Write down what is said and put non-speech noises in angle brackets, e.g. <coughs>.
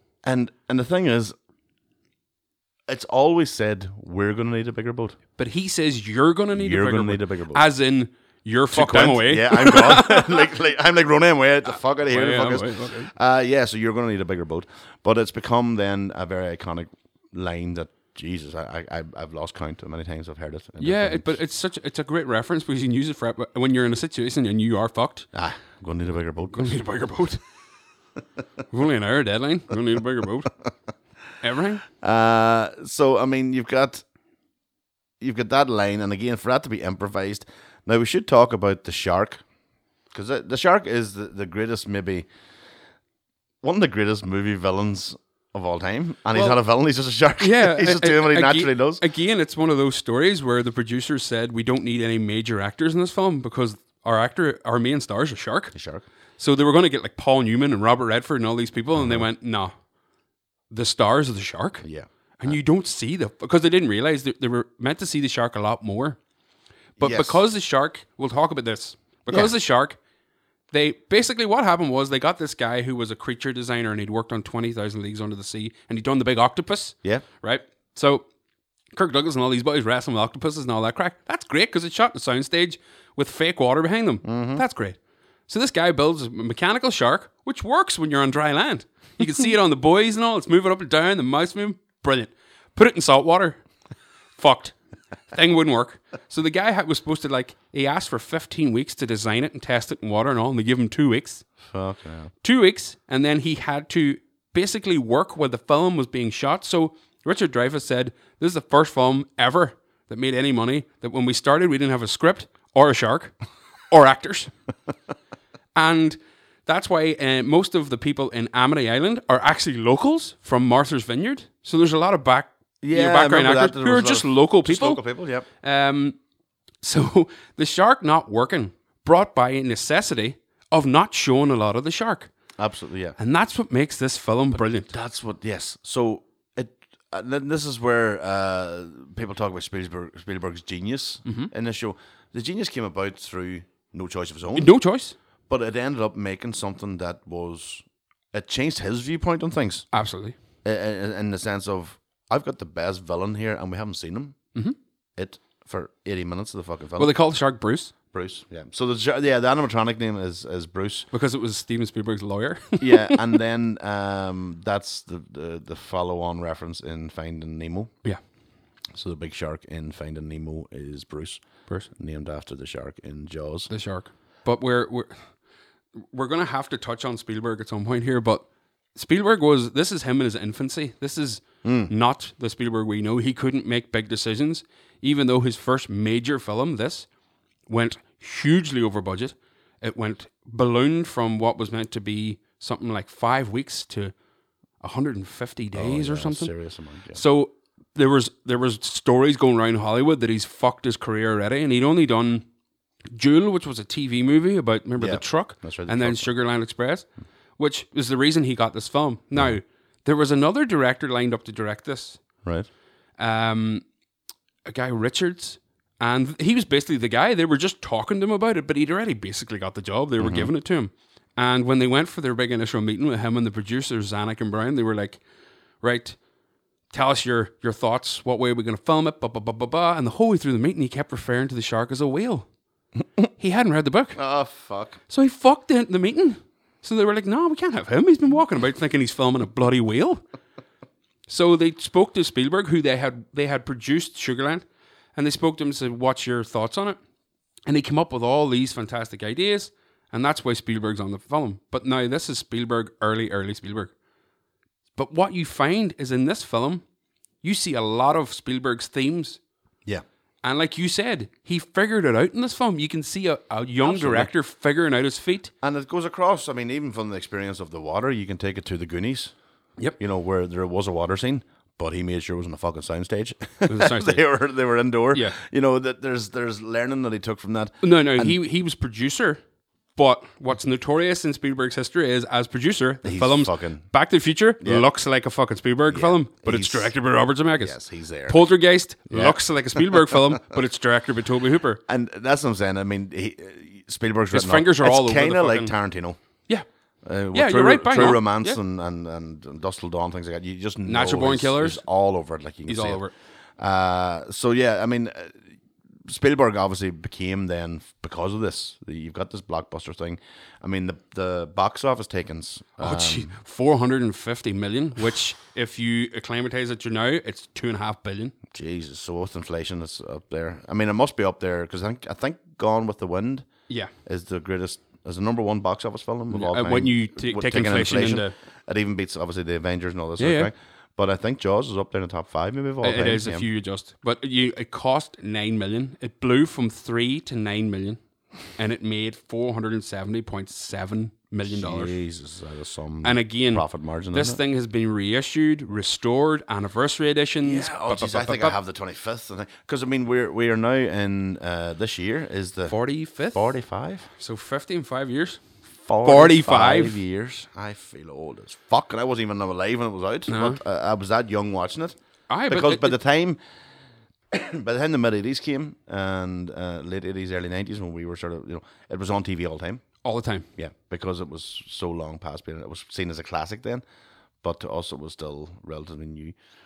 and and the thing is, it's always said we're gonna need a bigger boat. But he says you're gonna need You're a bigger gonna boat," need a bigger boat. As in, you're fucked. I'm Quint, <laughs> away. Yeah, I'm gone. <laughs> like, like I'm like Ronan away. The fuck out of here. Away, the fuck I'm is- away, okay. Uh, yeah, so you're gonna need a bigger boat, but it's become then a very iconic line that Jesus, I, I I've- I've lost count of many times I've heard it. in Yeah, different- it, but it's such it's a great reference because you can use it for when you're in a situation and you are fucked. ah, I'm gonna need a bigger boat. We need a bigger boat. We've only an hour deadline. We need a bigger boat. Everything. Uh, so I mean, you've got you've got that line, and again, for that to be improvised. Now we should talk about the shark because the, the shark is the, the greatest, maybe one of the greatest movie villains of all time, and he's Well, not a villain; he's just a shark. <laughs> Yeah, he's just a- doing what he a- aga- naturally does. Again, it's one of those stories where the producers said we don't need any major actors in this film because our actor, our main star is a shark. The shark. So they were going to get like Paul Newman and Robert Redford and all these people, and they went, "Nah, the stars of the shark." Uh-huh. Yeah. Uh, and you don't see the because they didn't realize they, they were meant to see the shark a lot more. But Yes. because the shark, we'll talk about this. Because Yeah. the shark, they basically what happened was they got this guy who was a creature designer and he'd worked on twenty thousand leagues under the sea and he'd done the big octopus. Yeah. Right. So Kirk Douglas and all these buddies wrestling with octopuses and all that crack. That's great because it's shot in a soundstage with fake water behind them. That's great. So this guy builds a mechanical shark, which works when you're on dry land. You can see it on the buoys and all. It's moving up and down. The mouse moving. Brilliant. Put it in salt water. Fucked. Thing wouldn't work. So the guy had- was supposed to like he asked for 15 weeks to design it and test it in water and all, and they give him two weeks Fuck yeah. two weeks, and then he had to basically work where the film was being shot. So Richard Dreyfuss said, "This is the first film ever that made any money. That when we started, we didn't have a script or <laughs> a shark or actors, and." That's why uh, most of the people in Amity Island are actually locals from Martha's Vineyard. So there's a lot of back, you know, Yeah, I background remember that. actors There who was are a lot just of- local Just people. local people. Yep. Um, so <laughs> the shark not working brought by a necessity of not showing a lot of the shark. Absolutely. Yeah. And that's what makes this film brilliant. That's what. Yes. So it. And then this is where uh, people talk about Spielberg, Spielberg's genius Mm-hmm. in this show. The genius came about through no choice of his own, No choice. but it ended up making something that was. It changed his viewpoint on things Absolutely. i- i- in the sense of I've got the best villain here, and we haven't seen him. It for eighty minutes of the fucking film. Mm-hmm. Well, they call the shark Bruce Bruce. Yeah. So the sh- yeah the animatronic name is is <laughs> Bruce. because it was Steven Spielberg's lawyer. <laughs> yeah, and then um, that's the, the the follow-on reference in Finding Nemo. yeah. So the big shark in Finding Nemo is Bruce, Bruce. named after the shark in Jaws. The shark. But we're we're we're gonna have to touch on Spielberg at some point here, but Spielberg was this is him in his infancy. This is Hmm. not the Spielberg we know. He couldn't make big decisions, even though his first major film, this, went hugely over budget. It went ballooned from what was meant to be something like five weeks to 150 days or something. Oh, Serious amount. Yeah. So there was there was stories going around Hollywood that he's fucked his career already, and he'd only done Jewel, which was a TV movie about remember Yeah, the truck, that's right, the and then truck. Sugarland Express, which is the reason he got this film. Now there was another director lined up to direct this, Right. um, a guy Richards, and he was basically the guy. They were just talking to him about it, but he'd already basically got the job. They Mm-hmm. were giving it to him. And when they went for their big initial meeting with him and the producers Zanuck and Brown, they were like, "Right, tell us your your thoughts. What way are we going to film it?" Blah blah blah blah blah. And the whole way through the meeting, he kept referring to the shark as a whale. <laughs> he hadn't read the book. Oh fuck. So he fucked the, the meeting. So they were like, no, we can't have him. He's been walking about thinking he's filming a bloody whale. so they spoke to Spielberg, who they had they had produced Sugarland, and they spoke to him and said, What's your thoughts on it? And he came up with all these fantastic ideas, and that's why Spielberg's on the film. But now this is Spielberg, early, early Spielberg. But what you find is in this film, you see a lot of Spielberg's themes. Yeah. And like you said, he figured it out in this film. You can see a, a young director figuring out his feet. And it goes across. I mean, even from the experience of the water, you can take it to the Goonies. Yep. You know where there was a water scene, but he made sure it wasn't a fucking soundstage. was a <laughs> soundstage. they were they were indoor. Yeah. You know that there's there's learning that he took from that. No, no, he he was producer. But what's notorious in Spielberg's history is, as producer, the He's films fucking- Back to the Future Yeah. looks like a fucking Spielberg film, um, but it's he's- directed by Robert Zemeckis. Yes, he's there. Poltergeist looks like a Spielberg film, but it's directed by Toby Hooper. And that's what I'm saying. I mean, he, Spielberg's His written fingers up. are all it's over the kind of like fucking- Tarantino. Yeah, Uh, with Yeah, True, you're right, bang True on. Romance Yeah. and, and, and, and Dust Till Dawn, things like that. You just know Natural Born he's- Killers. he's all over it. Like you can he's see all it. over. it. Uh, so yeah, I mean, uh, Spielberg obviously became then f- because of this. the- You've got this blockbuster thing. I mean, the the box office takings. uh, Oh, gee, four hundred and fifty million. Which, if you acclimatize it to now, it's two and a half billion. Jesus, so with inflation, it's up there. I mean, it must be up there because I think I think Gone with the Wind Yeah, is the greatest. Is the number one box office film of all uh, time. when you t- with take taking inflation into- it even beats obviously the Avengers and all this Yeah, sort yeah. of thing. But I think Jaws is up there in the top five, maybe of all It- time. it is Yeah. if you adjust, but you it cost nine million. It blew from three to nine million, and it made four hundred and seventy point seven million dollars. Jesus, that is some And again, profit margin. This isn't it? thing has been reissued, restored, anniversary editions. Yeah, oh, bup, geez, bup, I bup, think bup. I have the 25th. Because, I mean, we're, we are now in uh, this year is the 45th. 45? So fifty in five years. 45. years. I feel old as fuck. And I wasn't even alive when it was out. No. But, uh, I was that young watching it. Aye, but because it- by it- the time. <coughs> By the time the mid '80s came and uh, late '80s, early '90s, when we were sort of, you know, it was on TV all the time. All the time. <laughs> Yeah, because it was so long past being it was seen as a classic then, but to us it was still relatively new.